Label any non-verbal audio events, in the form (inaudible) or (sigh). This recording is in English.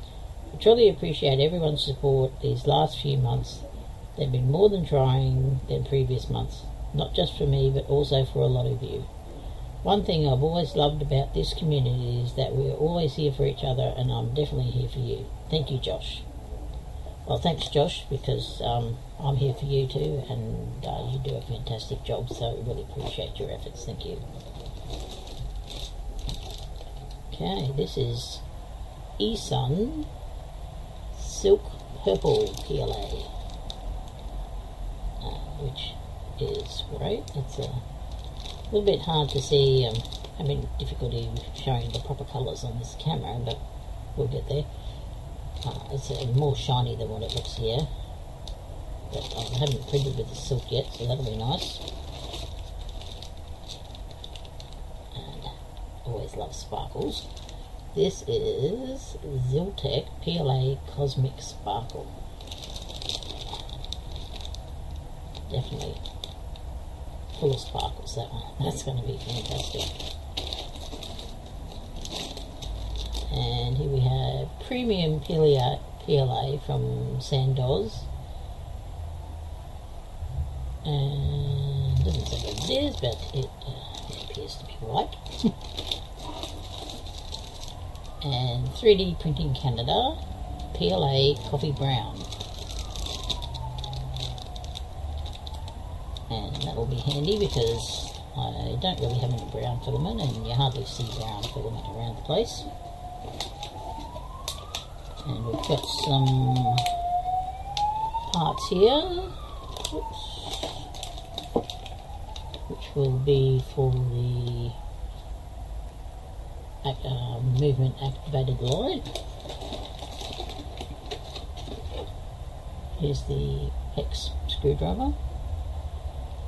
I truly appreciate everyone's support these last few months. They've been more than trying than previous months, not just for me, but also for a lot of you. One thing I've always loved about this community is that we're always here for each other, and I'm definitely here for you. Thank you, Josh. Well, thanks, Josh, because um, I'm here for you too, and uh, you do a fantastic job, so I really appreciate your efforts. Thank you. Okay, this is eSun Silk Purple PLA, uh, which is great. It's a little bit hard to see. Um, having difficulty showing the proper colours on this camera, but we'll get there. Uh, it's uh, more shiny than what it looks here. But I haven't printed with the silk yet, so that'll be nice. And always love sparkles. This is Zyltech PLA Cosmic Sparkle. Definitely full of sparkles, that one. (laughs) That's going to be fantastic. And here we have Premium PLA, PLA from Sandoz. And doesn't say what it is, but it, uh, it appears to be white. (laughs) and 3D Printing Canada PLA Coffee Brown. And that will be handy because I don't really have any brown filament and you hardly see brown filament around the place. And we've got some parts here, Oops. which will be for the uh, movement activated light. Here's the hex screwdriver.